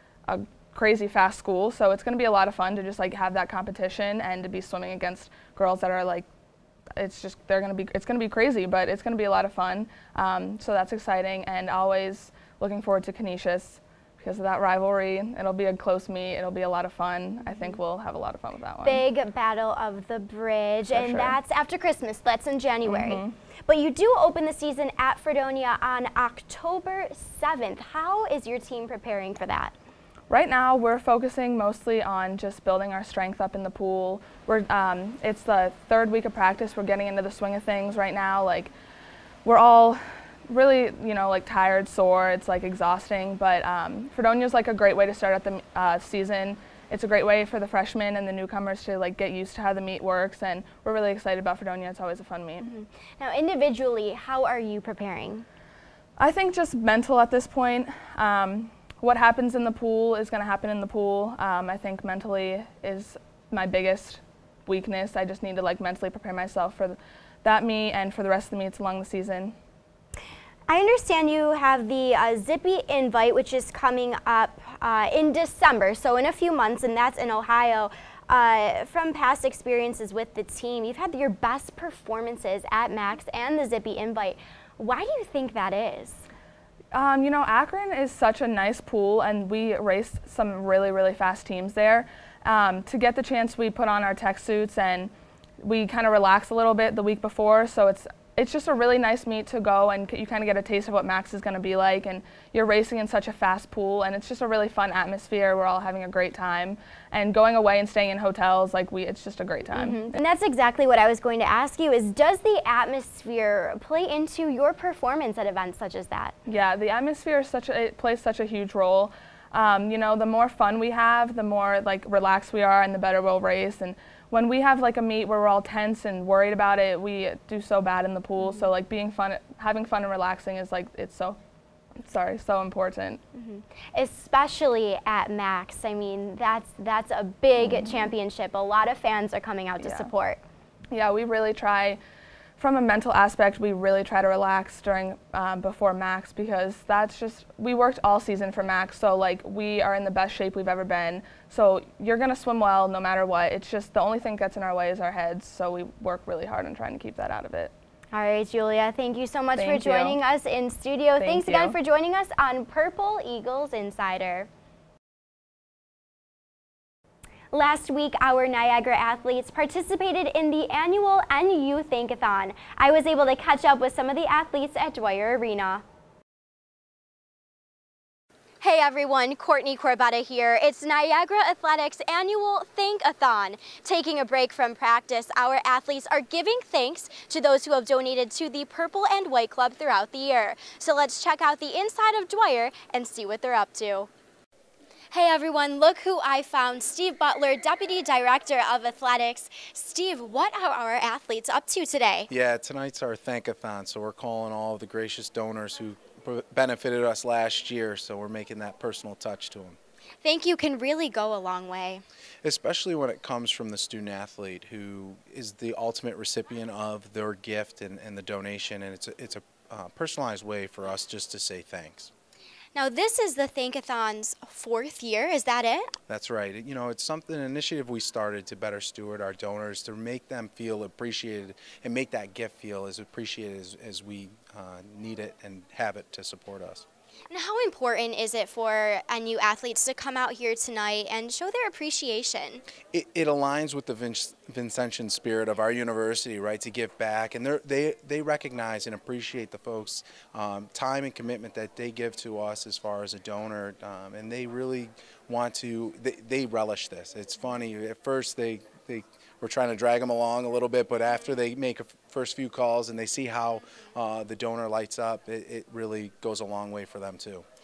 a crazy fast school. So it's going to be a lot of fun to just like have that competition and to be swimming against girls that are like, it's just they're going to be it's going to be crazy, but it's going to be a lot of fun. Um, so that's exciting and always looking forward to Canisius because of that rivalry. It'll be a close meet. It'll be a lot of fun. I think we'll have a lot of fun with that one. Big Battle of the Bridge, For and sure. that's after Christmas. That's in January. Mm -hmm. But you do open the season at Fredonia on October 7th. How is your team preparing for that? Right now, we're focusing mostly on just building our strength up in the pool. We're, um, it's the third week of practice. We're getting into the swing of things right now. Like, we're all really, you know, like tired, sore. It's like exhausting. But um, Fredonia is like a great way to start out the uh, season. It's a great way for the freshmen and the newcomers to like get used to how the meet works. And we're really excited about Fredonia. It's always a fun meet. Mm -hmm. Now, individually, how are you preparing? I think just mental at this point. Um, what happens in the pool is going to happen in the pool. Um, I think mentally is my biggest weakness. I just need to like mentally prepare myself for that meet and for the rest of the meets along the season. I understand you have the uh, Zippy Invite, which is coming up uh, in December, so in a few months, and that's in Ohio. Uh, from past experiences with the team, you've had your best performances at MACs and the Zippy Invite. Why do you think that is? Um, you know, Akron is such a nice pool, and we raced some really, really fast teams there. Um, to get the chance, we put on our tech suits and we kind of relax a little bit the week before, so it's it's just a really nice meet to go and you kind of get a taste of what MACs is going to be like and you're racing in such a fast pool and it's just a really fun atmosphere. We're all having a great time. And going away and staying in hotels like we it's just a great time. Mm -hmm. and that's exactly what i was going to ask you is does the atmosphere play into your performance at events such as that? Yeah the atmosphere is such a, it plays such a huge role um, you know the more fun we have the more like relaxed we are and the better we'll race and when we have like a meet where we're all tense and worried about it, we do so bad in the pool. Mm -hmm. So like being fun, having fun and relaxing is like it's so, sorry, so important. Mm -hmm. Especially at MACs. I mean, that's that's a big mm -hmm. championship. A lot of fans are coming out to yeah. support. Yeah, we really try from a mental aspect, we really try to relax during um, before MACs because that's just we worked all season for MACs, so like we are in the best shape we've ever been. So you're gonna swim well no matter what. It's just the only thing that gets in our way is our heads, so we work really hard on trying to keep that out of it. All right, Julia, thank you so much Thank for joining you. us in studio. Thank Thanks again for joining us on Purple Eagles Insider. Last week, our Niagara athletes participated in the annual NU Thankathon. I was able to catch up with some of the athletes at Dwyer Arena. Hey everyone, Courtney Corbetta here. It's Niagara Athletics annual Thankathon. Taking a break from practice, our athletes are giving thanks to those who have donated to the Purple and White Club throughout the year. So let's check out the inside of Dwyer and see what they're up to. Hey everyone, look who I found. Steve Butler, Deputy Director of Athletics. Steve, what are our athletes up to today? Yeah, tonight's our thankathon, so we're calling all the gracious donors who benefited us last year, so we're making that personal touch to them. Thank you can really go a long way. Especially when it comes from the student athlete who is the ultimate recipient of their gift and, and the donation, and it's a, it's a uh, personalized way for us just to say thanks. Now this is the Thankathon's fourth year, is that it? That's right. You know, it's something, an initiative we started to better steward our donors, to make them feel appreciated and make that gift feel as appreciated as, as we uh, need it and have it to support us. And how important is it for NU athletes to come out here tonight and show their appreciation? It, it aligns with the Vin- Vincentian spirit of our university, right, to give back. And they, they recognize and appreciate the folks' um, time and commitment that they give to us as far as a donor. Um, and they really want to, they, they relish this. It's funny, at first they, they we're trying to drag them along a little bit, but after they make a first few calls and they see how uh, the donor lights up, it, it really goes a long way for them too.